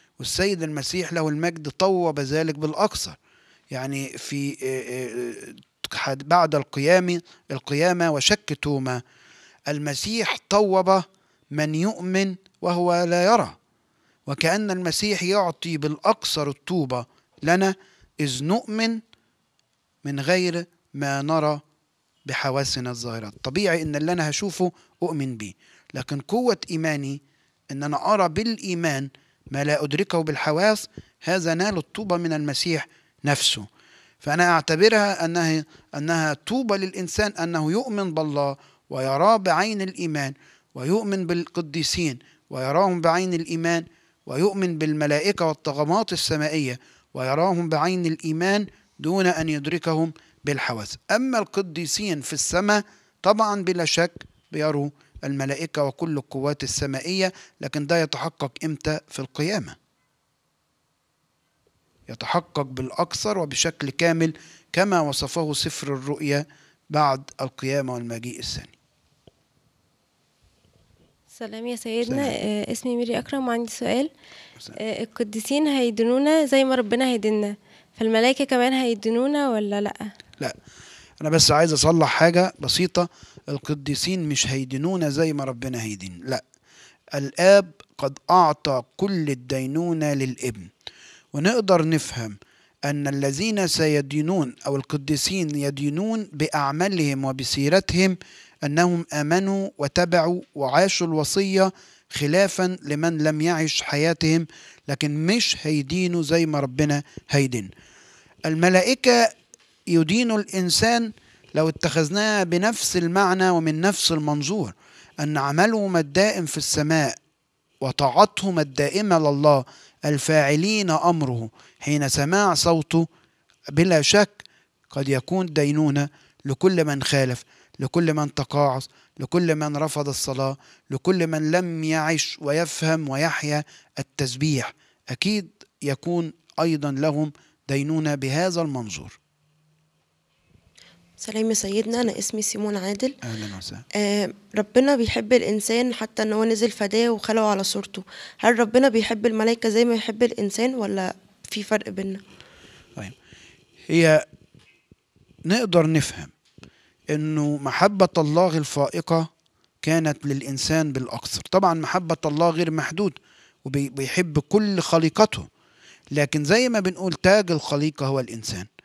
والسيد المسيح له المجد طوب ذلك بالأكثر يعني في آه، آه، بعد القيام القيامة وشك توما المسيح طوب من يؤمن وهو لا يرى. وكأن المسيح يعطي بالأكثر الطوبة لنا إذ نؤمن من غير ما نرى بحواسنا الظاهرة طبيعي إن اللي أنا هشوفه أؤمن بيه لكن قوة إيماني إن أنا أرى بالإيمان ما لا أدركه بالحواس هذا نال الطوبة من المسيح نفسه. فأنا أعتبرها أنها أنها طوبة للإنسان أنه يؤمن بالله ويراه بعين الإيمان ويؤمن بالقديسين ويراهم بعين الإيمان ويؤمن بالملائكة والطغمات السمائية ويراهم بعين الإيمان دون أن يدركهم بالحواس. أما القديسين في السماء طبعا بلا شك بيروا الملائكة وكل القوات السمائية لكن ده يتحقق إمتى؟ في القيامة. يتحقق بالأكثر وبشكل كامل كما وصفه سفر الرؤيا بعد القيامة والمجيء الثاني. سلام يا سيدنا. سلام. آه اسمي ميري أكرم وعندي سؤال. آه القديسين هيدنونا زي ما ربنا هيدنا فالملائكة كمان هيدنونا ولا لأ؟ لا. أنا بس عايز أصلح حاجة بسيطة. القديسين مش هيدينونا زي ما ربنا هيدين. لا الآب قد أعطى كل الدينونة للابن. ونقدر نفهم أن الذين سيدينون أو القديسين يدينون بأعمالهم وبسيرتهم أنهم آمنوا وتبعوا وعاشوا الوصية خلافا لمن لم يعش حياتهم لكن مش هيدينوا زي ما ربنا هيدين. الملائكة يدين الإنسان لو اتخذناها بنفس المعنى ومن نفس المنظور أن عملهم الدائم في السماء وطاعتهم الدائمة لله الفاعلين أمره حين سماع صوته بلا شك قد يكون دينونة لكل من خالف لكل من تقاعس لكل من رفض الصلاة لكل من لم يعش ويفهم ويحيا التسبيح. أكيد يكون أيضا لهم دينونة بهذا المنظور. سلام يا سيدنا أنا اسمي سيمون عادل. أهلا وسهلا. آه ربنا بيحب الإنسان حتى إن هو نزل فداة وخلقه على صورته. هل ربنا بيحب الملائكة زي ما يحب الإنسان ولا في فرق بيننا؟ طيب هي نقدر نفهم إنه محبة الله الفائقة كانت للإنسان بالأكثر. طبعا محبة الله غير محدود وبيحب كل خليقته. لكن زي ما بنقول تاج الخليقة هو الإنسان.